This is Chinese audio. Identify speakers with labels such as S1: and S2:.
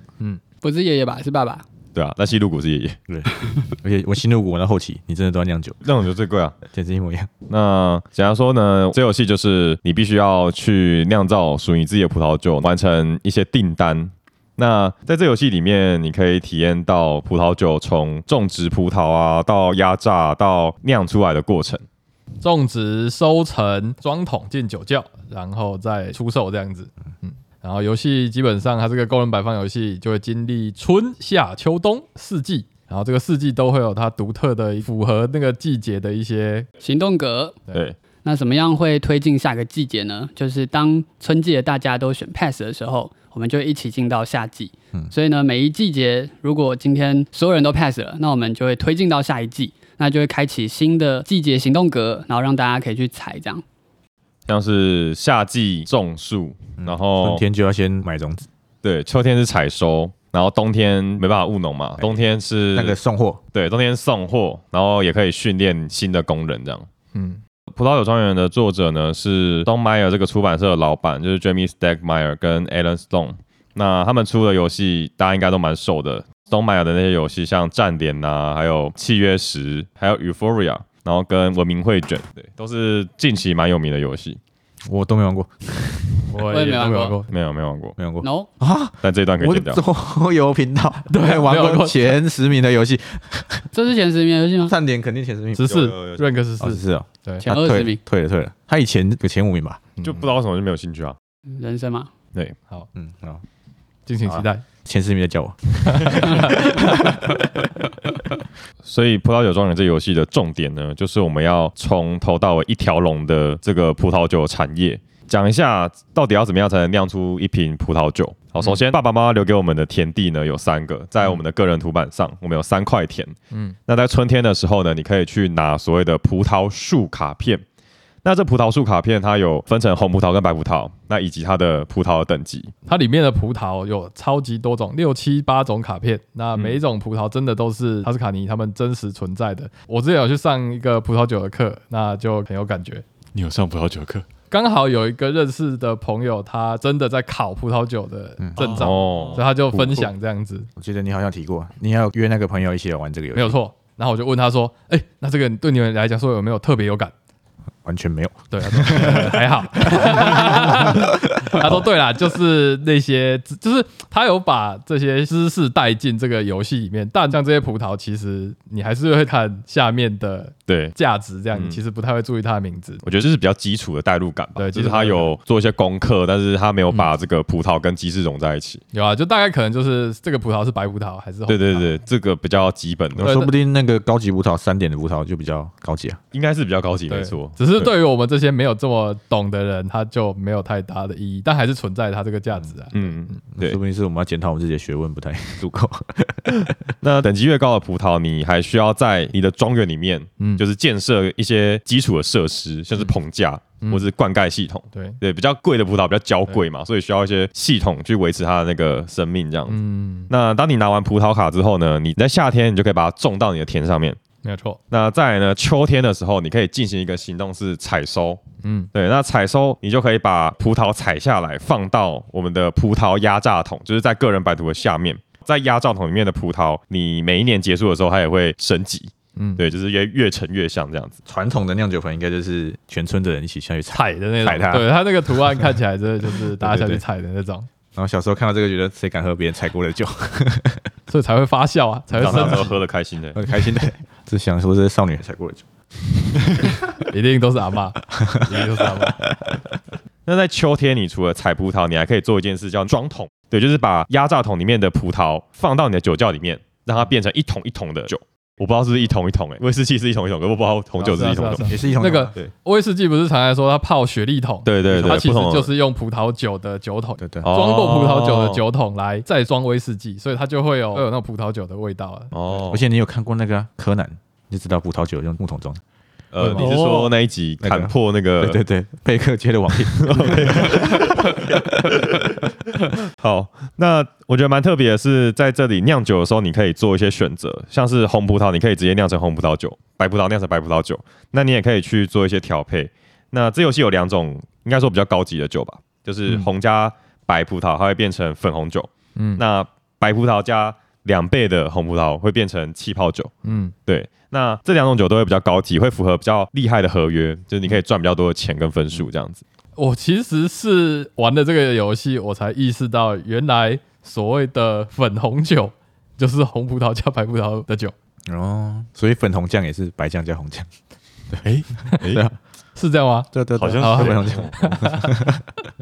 S1: 不是爷爷吧，是爸爸。
S2: 对啊，但新露谷是爷爷，
S3: 而且我新入股玩到后期，你真的都要酿酒，
S2: 那种就最贵啊。
S3: 简直一模一样。
S2: 那简单说呢，这游戏就是你必须要去酿造属于你自己的葡萄酒，完成一些订单。那在这游戏里面，你可以体验到葡萄酒从种植葡萄啊，到压榨到酿出来的过程。
S4: 种植、收成、装桶进酒窖，然后再出售这样子。嗯，然后游戏基本上它这个工人摆放游戏就会经历春夏秋冬四季，然后这个四季都会有它独特的符合那个季节的一些
S1: 行动格。
S2: 对，
S1: 那怎么样会推进下个季节呢？就是当春季的大家都选 pass 的时候，我们就一起进到夏季。
S3: 嗯
S1: 所以呢，每一季节如果今天所有人都 pass 了，那我们就会推进到下一季，那就会开启新的季节行动格，然后让大家可以去踩这样。
S2: 像是夏季种树，然后
S3: 春天就要先买种子，
S2: 对秋天是采收，然后冬天没办法务农嘛，冬天是
S3: 哎那个送货，
S2: 对冬天送货，然后也可以训练新的工人这样。
S4: 嗯，
S2: 葡萄酒庄园的作者呢是 Don Meyer 这个出版社的老板，就是 Jamie Stegmeyer 跟 Alan Stone。那他们出的游戏，大家应该都蛮熟的。Don Meyer 的那些游戏，像《战点》呐，还有《契约十》，还有《Euphoria》，然后跟《文明会卷》，对，都是近期蛮有名的游戏。
S3: 我都没玩过，
S4: 我
S1: 我也
S4: 也
S1: 没
S4: 都
S1: 玩
S4: 没
S1: 过
S4: 玩过，
S2: 没有，没玩过，
S3: 没玩过。
S1: No，
S2: 但这一段可以
S3: 我
S2: 剪掉。
S3: 桌游频道 对啊
S4: 没有
S3: 玩
S4: 过
S3: 过前十名的游戏，
S1: 这是前十名的游戏吗？
S3: 三点肯定前十名，
S4: 十四
S2: 有有有
S4: rank 十
S3: 哦十
S4: 四，
S3: 四哦，
S4: 对，
S1: 前
S3: 他
S1: 二
S3: 退
S1: 十名，
S3: 退了退了，他以前有前五名吧？
S2: 就不知道为什么就没有兴趣啊。
S1: 人生嘛，
S3: 嗯，哦，
S4: 敬请期待。
S3: 前十名在叫我，
S2: 所以葡萄酒庄园这游戏的重点呢，就是我们要从头到尾一条龙的这个葡萄酒产业，讲一下到底要怎么样才能酿出一瓶葡萄酒。好，首先爸爸妈妈留给我们的田地呢有三个，在我们的个人图板上，我们有三块田。
S4: 嗯，
S2: 那在春天的时候呢，你可以去拿所谓的葡萄树卡片。那这葡萄树卡片它有分成红葡萄跟白葡萄，那以及它的葡萄的等级。
S4: 它里面的葡萄有超级多种，六七八种卡片。那每一种葡萄真的都是塔斯卡尼他们真实存在的。我之前有去上一个葡萄酒的课，那就很有感觉。
S5: 你有上葡萄酒课？
S4: 刚好有一个认识的朋友，他真的在考葡萄酒的证
S5: 嗯
S4: 照，
S2: 哦
S4: 所以，他就分享这样子，
S3: 我记得你好像提过，你还有约那个朋友一起来玩这个游戏，
S4: 没有错。然后我就问他说：“哎、那这个对你们来讲说有没有特别有感？”
S3: 完全没有，
S4: 对，他说、 呃还好。他说对啦，就是那些，就是他有把这些知识带进这个游戏里面，但像这些葡萄，其实你还是会看下面的
S2: 对，
S4: 价值，这样、
S2: 嗯
S4: 你其实不太会注意它的名字。
S2: 我觉得这是比较基础的代入感吧。
S4: 对
S2: 就是他有做一些功课，但是他没有把这个葡萄跟鸡翅融在一起。
S4: 有啊，就大概可能就是这个葡萄是白葡萄还是红葡
S2: 对
S4: 萄
S2: 对对，这个比较基本的，
S4: 嗯对
S3: 说不定那个高级葡萄三点的葡萄就比较高级啊。
S2: 应该是比较高级，
S4: 对
S2: 没错。
S4: 只是对于我们这些没有这么懂的人，他就没有太大的意义，但还是存在它这个价值啊。
S2: 嗯，嗯对
S3: 说。不定是我们要检讨我们自己的学问不太足够。
S2: 那等级越高的葡萄，你还需要在你的庄园里面，
S4: 嗯
S2: 就是建设一些基础的设施，像是棚架
S4: 嗯
S2: 或是灌溉系统。
S4: 对，
S2: 对，比较贵的葡萄比较娇贵嘛，所以需要一些系统去维持它的那个生命这样子。
S4: 嗯，
S2: 那当你拿完葡萄卡之后呢，你在夏天你就可以把它种到你的田上面。
S4: 没有错。
S2: 那再来呢，秋天的时候，你可以进行一个行动是采收。
S4: 嗯，
S2: 对，那采收你就可以把葡萄采下来，放到我们的葡萄压榨桶，就是在个人版图的下面。在压榨桶里面的葡萄，你每一年结束的时候，它也会升级。
S4: 嗯
S2: 对，就是越越沉越像这样子。
S3: 传统的酿酒盆应该就是全村的人一起下去 采，
S4: 踩的那种，
S3: 踩它
S4: 对它那个图案看起来真的就是大家下
S3: 对对
S4: 去
S3: 对
S4: 踩的那种。
S3: 然后小时候看到这个，觉得谁敢喝别人采过的酒，
S4: 所以才会发酵啊，才会
S2: 长大之
S4: 生，
S2: 后喝的开心 的，
S3: 很开心的。只想说这是少女采过的酒，
S4: 一定都是阿妈，一定都是阿妈。
S2: 那在秋天，你除了采葡萄，你还可以做一件事叫装桶，对，就是把压榨桶里面的葡萄放到你的酒窖里面，让它变成一桶一桶的酒。我不知道是不是一桶一桶、欸，威士忌是一桶一桶，可我不知道红酒是一桶一
S4: 啊
S2: 桶
S4: 是啊。
S3: 也是一种
S4: 那个
S3: 对
S4: 威士忌不是常来说它泡雪莉桶，
S2: 对对对，
S4: 它其
S2: 不
S4: 实
S2: 同的
S4: 就是用葡萄酒的酒桶。
S3: 对对，
S4: 装过葡萄酒的
S2: 哦。
S4: 酒桶来再装威士忌，所以它就会有会有那种葡萄酒的味道啊。
S2: 哦
S3: 而且你有看过那个啊柯南，你就知道葡萄酒用木桶装的。
S2: 呃，
S4: 哦
S2: 你是说那一集
S3: 那个
S2: 砍破那个？
S3: 对对对，贝克街的网页
S2: 好，那我觉得蛮特别的是，在这里酿酒的时候，你可以做一些选择，像是红葡萄，你可以直接酿成红葡萄酒；白葡萄酿成白葡萄酒。那你也可以去做一些调配。那这游戏有两种，应该说比较高级的酒吧，就是
S4: 嗯
S2: 红加白葡萄，它会变成粉红酒。
S4: 嗯
S2: 那白葡萄加两倍的红葡萄会变成气泡酒。
S4: 嗯，
S2: 对，那这两种酒都会比较高级，会符合比较厉害的合约，就是
S5: 嗯
S2: 你可以赚比较多的钱跟分数这样子。
S4: 我其实是玩了这个游戏，我才意识到原来所谓的粉红酒就是红葡萄加白葡萄的酒，
S3: 哦，所以粉红酱也是白酱加红酱。
S5: 哎，
S4: 是这样
S2: 嗯
S4: 吗？
S3: 对对，对
S5: 好像
S4: 啊好
S5: 是
S3: 粉红 酱。